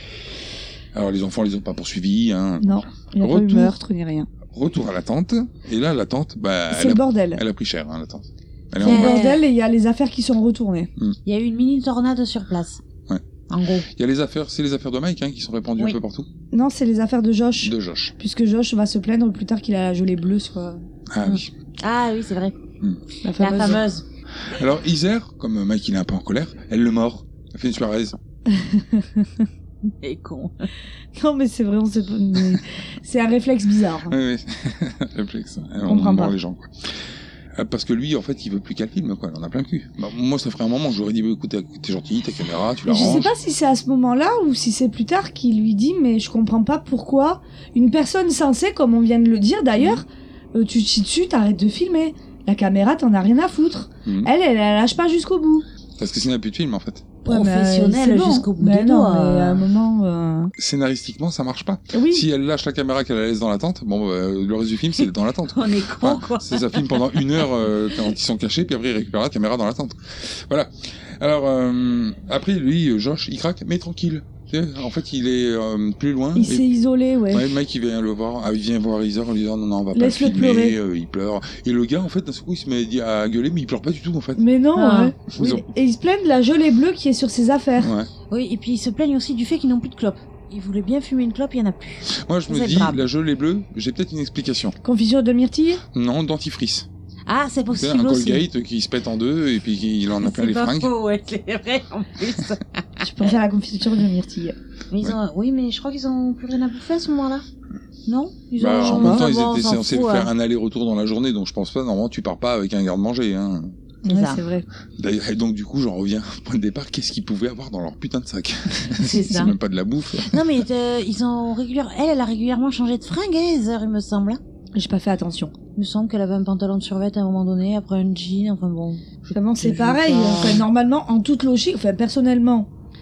Alors les enfants les ont pas poursuivis, hein. Non, il n'y a pas eu Retour. meurtre ni rien. Retour à la tente, et là la tente, bah. C'est elle le a- bordel. Elle a pris cher, hein, la tente. Elle est C'est en le bas. bordel et il y a les affaires qui sont retournées. Il y a eu une mini tornade sur place. Ouais. En gros. Il y a les affaires, c'est les affaires de Mike hein, qui sont répandues Oui. un peu partout. Non, c'est les affaires de Josh. De Josh. Puisque Josh va se plaindre plus tard qu'il a la gelée bleue sur euh, Ah oui. Ah oui, c'est vrai. la fameuse. La fameuse. Alors Iser, comme Mike il est un peu en colère, elle le mord. Elle fait une soirée. Et con. Non, mais c'est vrai, on sait pas- mais c'est un réflexe bizarre. Oui, oui. Réflexe. hein. On, comprend mord pas. les gens, quoi. Euh, Parce que lui, en fait, il veut plus qu'un film, quoi. Il en a plein le cul. Bah, moi, ça ferait un moment, j'aurais dit, bah, écoute, t'es- t'es gentil, ta caméra, tu la Je sais ranges. pas si c'est à ce moment-là ou si c'est plus tard qu'il lui dit, mais je comprends pas pourquoi une personne sensée, comme on vient de le dire d'ailleurs, Hmm. euh, tu te chies dessus, t'arrêtes de filmer. La caméra, t'en as rien à foutre. Mhm. Elle, elle la lâche pas jusqu'au bout. Parce que sinon, il n'y a plus de film, en fait. Ouais, mais, euh, Professionnelle c'est bon. jusqu'au bout Mais des non, doigts. mais à un moment. euh, Scénaristiquement, ça marche pas. Oui. Si elle lâche la caméra, qu'elle la laisse dans la tente, bon, bah, le reste du film, c'est dans la tente. On est con, quoi. Hein, C'est ça filme pendant une heure euh, quand ils sont cachés, puis après, il récupère la caméra dans la tente. Voilà. Alors, euh, après, lui, euh, Josh, il craque, mais tranquille. Tu sais, En fait, il est euh, plus loin. et- Il s'est isolé, ouais. Ouais, le mec il vient le voir, ah, il vient voir Iser en lui disant non non on va pas le Laisse-le filmer, pleurer. euh, il pleure. Et le gars en fait d'un seul coup il se met à dire- à gueuler mais il pleure pas du tout en fait. Mais non, Ah. ouais. Ils Oui, ont- Et il se plaint de la gelée bleue qui est sur ses affaires. Ouais. Oui, et puis ils se plaignent aussi du fait qu'ils n'ont plus de clopes. Ils voulaient bien fumer une clope, il y en a plus. Moi je Vous me êtes dis brave. la gelée bleue, j'ai peut-être une explication. Confiture de myrtille Non dentifrice. Ah, c'est C'est un possible aussi. Colgate qui se pète en deux et puis il en a plein C'est Ah, les pas fringues. bah, faux, Oh, ouais, c'est vrai en plus. Je pense à la confiture de myrtille. Mais ils ont- Oui, mais je crois qu'ils ont plus rien à bouffer à ce moment-là. Non ils Bah, ont... en même temps Ah ils bon, on étaient s'en censés fout, faire hein. un aller-retour dans la journée donc je pense pas normalement tu pars pas avec un garde-manger hein. Ouais, ça. c'est vrai. D'ailleurs, et donc du coup j'en reviens au point de départ qu'est-ce qu'ils pouvaient avoir dans leur putain de sac C'est ça. même pas de la bouffe. Non, mais euh, ils ont régulièrement... Elle, elle a régulièrement changé de fringue, hein, Heather, il me semble. hein. J'ai pas fait attention. Il me semble qu'elle avait un pantalon de survêt à un moment donné, après un jean, enfin bon. Vraiment, c'est Je pareil. vois pas. Enfin, normalement, en toute logique, enfin, personnellement,